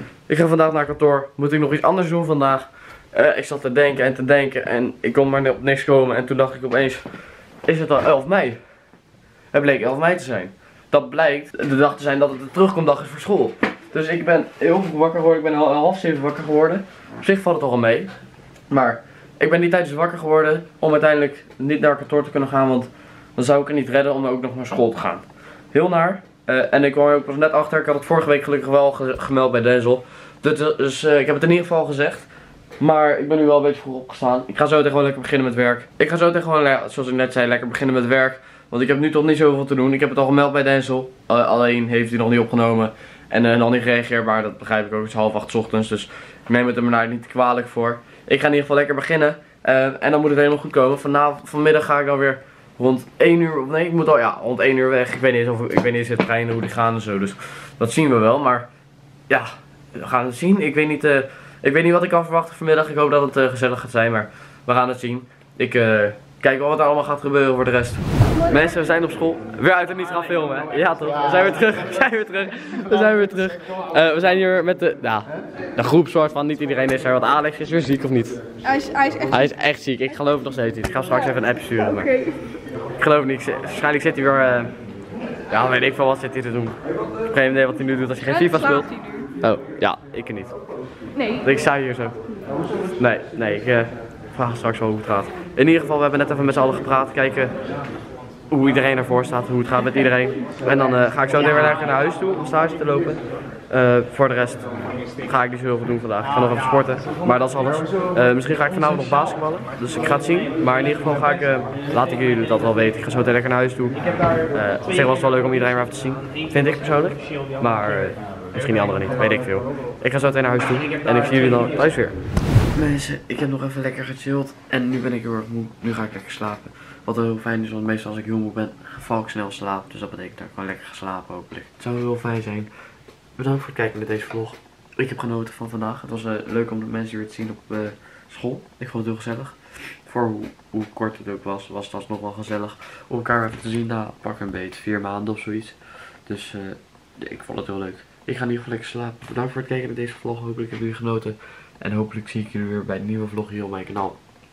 Ik ga vandaag naar kantoor, moet ik nog iets anders doen vandaag? Eh, ik zat te denken en te denken en ik kon maar op niks komen. En toen dacht ik opeens, is het al 11 mei? Het bleek 11 mei te zijn. Dat blijkt de dag te zijn dat het de terugkomdag is voor school. Dus ik ben heel vroeg wakker geworden. Ik ben al half zeven wakker geworden. Op zich valt het toch al mee. Maar ik ben niet tijdens wakker geworden om uiteindelijk niet naar kantoor te kunnen gaan. Want dan zou ik het niet redden om ook nog naar school te gaan. Heel naar. Eh, en ik kwam ook pas net achter. Ik had het vorige week gelukkig wel gemeld bij Denzel. Dus, dus uh, ik heb het in ieder geval gezegd. Maar ik ben nu wel een beetje vroeg opgestaan. Ik ga zo tegen gewoon lekker beginnen met werk. Ik ga zo tegen gewoon, zoals ik net zei, lekker beginnen met werk. Want ik heb nu toch niet zoveel te doen. Ik heb het al gemeld bij Denzel. Uh, alleen heeft hij nog niet opgenomen. En uh, nog niet gereageerd, maar dat begrijp ik ook. Het is half acht ochtends, dus ik neem het er maar niet kwalijk voor. Ik ga in ieder geval lekker beginnen. Uh, en dan moet het helemaal goed komen. Vanavond, vanmiddag ga ik dan weer rond 1 uur, nee ik moet al, ja, rond 1 uur weg. Ik weet niet, of, ik weet niet eens de treinen, hoe die gaan en zo. Dus dat zien we wel, maar ja, we gaan het zien. Ik weet niet, uh, ik weet niet wat ik kan verwachten vanmiddag. Ik hoop dat het gezellig gaat zijn, maar we gaan het zien. Ik kijk wel wat er allemaal gaat gebeuren voor de rest. Mensen, we zijn op school. Weer uit en niet gaan filmen, hè? Ja toch? We zijn weer terug. We zijn weer terug. We zijn weer terug. Uh, we zijn hier met de, ja, de groep soort van. Niet iedereen is er. Want Alex is weer ziek of niet? Hij is, hij is echt Hij is echt ziek. Ik geloof het nog steeds niet. Ik ga straks even een app sturen. Maar Ik geloof het niet. Waarschijnlijk zit hij weer... Uh, ja, weet ik veel wat zit hij te doen. Ik heb geen idee wat hij nu doet als hij geen FIFA speelt. Oh, ja, ik niet. Nee. Ik sta hier zo. Nee, nee, ik uh, vraag straks wel hoe het gaat. In ieder geval, we hebben net even met z'n allen gepraat. Kijken hoe iedereen ervoor staat, hoe het gaat met iedereen. En dan uh, ga ik zo weer lekker naar huis toe om stage te lopen. Uh, voor de rest ga ik niet zo heel veel doen vandaag. Ik ga nog even sporten, maar dat is alles. Uh, misschien ga ik vanavond nog basketballen, dus ik ga het zien. Maar in ieder geval ga ik, laat ik jullie dat wel weten. Ik ga zo meteen lekker naar huis toe. op zich was het wel leuk om iedereen weer even te zien, vind ik persoonlijk. Maar misschien die anderen niet, weet ik veel. Ik ga zo meteen naar huis toe en ik zie jullie dan thuis weer. Mensen, ik heb nog even lekker gechilled en nu ben ik heel erg moe. Nu ga ik lekker slapen. Wat heel fijn is, want meestal als ik heel moe ben, val ik snel slaap. Dus dat betekent dat ik gewoon lekker ga slapen hopelijk. Het zou heel fijn zijn. Bedankt voor het kijken naar deze vlog. Ik heb genoten van vandaag. Het was uh, leuk om de mensen weer te zien op uh, school. Ik vond het heel gezellig. Voor hoe, hoe, kort het ook was, was het alsnog wel gezellig om elkaar even te zien na pak een beet. Vier maanden of zoiets. Dus uh, ik vond het heel leuk. Ik ga in ieder geval lekker slapen. Bedankt voor het kijken naar deze vlog. Hopelijk hebben jullie genoten. En hopelijk zie ik jullie weer bij een nieuwe vlog hier op mijn kanaal.